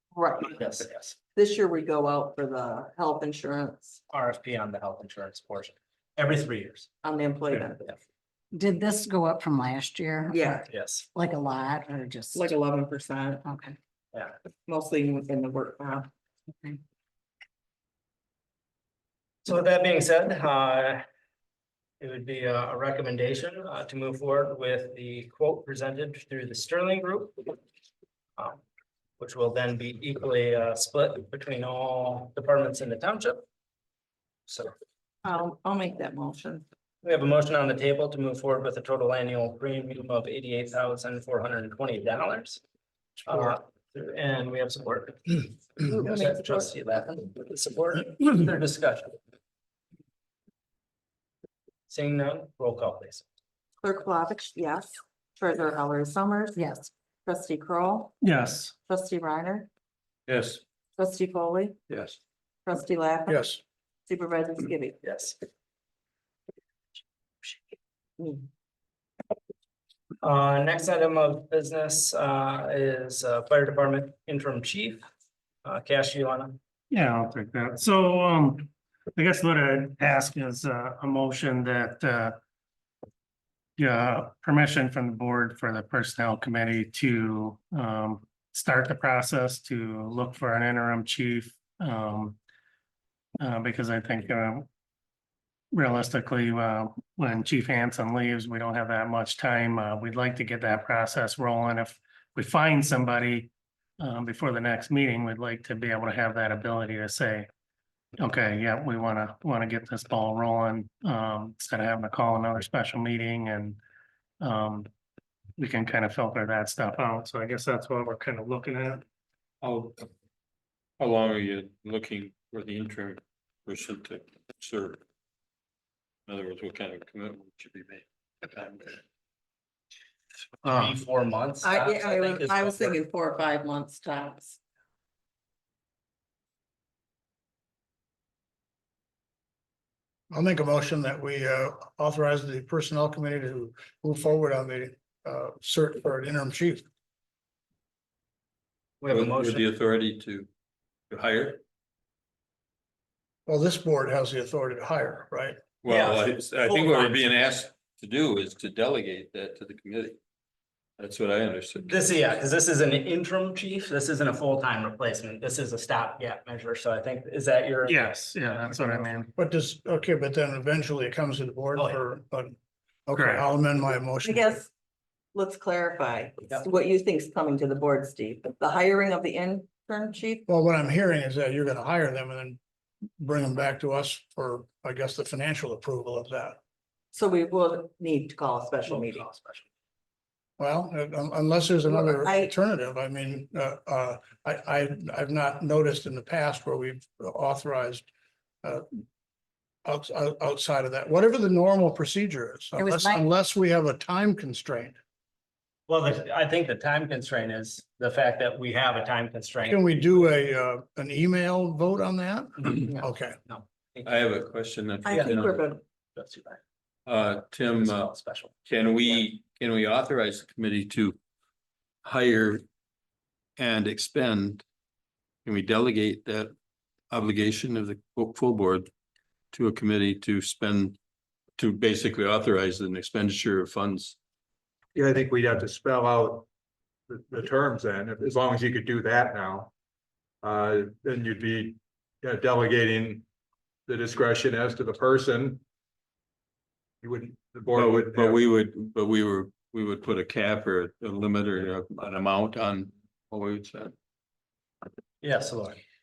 Right, Yes, yes, this year we go out for the health insurance RFP on the health insurance portion, every three years, on the employee benefit. Did this go up from last year? Yeah, yes. Like a lot or just? like eleven percent, Okay. mostly in the work comp. So with that being said, uh. It would be a a recommendation uh to move forward with the quote presented through the Sterling Group. um, Which will then be equally uh split between all departments in the township. So I'll, I'll make that motion. we have a motion on the table to move forward with a total annual premium of eighty-eight thousand four hundred and twenty dollars. Uh, And we have support. makes support? Trustee Lappin, with the support, further discussion. Seeing none, roll call please. Clerk Flavich, yes. Treasurer Ellery Summers. Yes, Trustee Kroll, Yes. trustee Reiner, Yes. trustee Foley, Yes. trustee Lappin. Yes. Supervisor Skibby. Yes. Mm. Uh, next item of business, uh, is, uh, Fire Department interim chief. Uh, Cash, you wanna? Yeah, I'll take that. So, um, I guess what I'd ask is uh, a, a motion that, uh, yeah, permission from the board for the personnel committee to, um, start the process to look for an interim chief, um, uh, because I think, uh, realistically, uh, when Chief Hanson leaves, we don't have that much time. Uh, we'd like to get that process rolling. If we find somebody, um, before the next meeting, we'd like to be able to have that ability to say, okay, yeah, we want to, want to get this ball rolling, um, instead of having to call another special meeting and, um, we can kind of filter that stuff out. So I guess that's what we're kind of looking at. How, how long are you looking for the interim person to serve? In other words, what kind of commitment should be made? Ah. Three, four months. I, tops, yeah, I think was, is I what was we're- thinking four or five months tops. I'll make a motion that we uh, authorize the personnel committee to move forward on the uh, search for an interim chief. We have a With- With the motion, authority to, to hire? Well, this board has the authority to hire, right? Well, Yeah. I I think what we're being asked to do is to delegate that to the committee. That's what I understood. this, yeah, because this is an interim chief, this isn't a full-time replacement, this is a stopgap measure, so I think, is that your? Yes, yeah, that's what I mean. But does, okay, but then eventually it comes to the board Oh, yeah. for, but, okay, Correct. I'll amend my I motion. guess, let's clarify Yeah. what you think's coming to the board, Steve. The hiring of the intern chief Well, what I'm hearing is that you're gonna hire them and then bring them back to us for, I guess, the financial approval of that. So we will need to call a special We'll meeting. call a special. Well, uh, un- unless there's another I- alternative, I mean, uh, uh, I, I, I've not noticed in the past where we've authorized. uh, outs- out- outside of that, whatever the normal procedure is, was unless, my- unless we have a time constraint. Well, the- I think the time constraint is the fact that we have a time Can constraint. we do a, uh, an email vote on that? No. Okay, I have a question. that- I think we're good. That's too bad. Uh, Tim, It's uh, not Special. Can we, can we authorize the committee to hire and expend? Can we delegate that obligation of the full board to a committee to spend, to basically authorize an expenditure of funds? Yeah, I think we'd have to spell out the, the terms then, if- as long as you could do that now. Uh, then you'd be you know, delegating the discretion as to the person. You wouldn't, the board would. But we would, but we were, we would put a cap or a limit or a- an amount on what we would spend. Yes, Lord.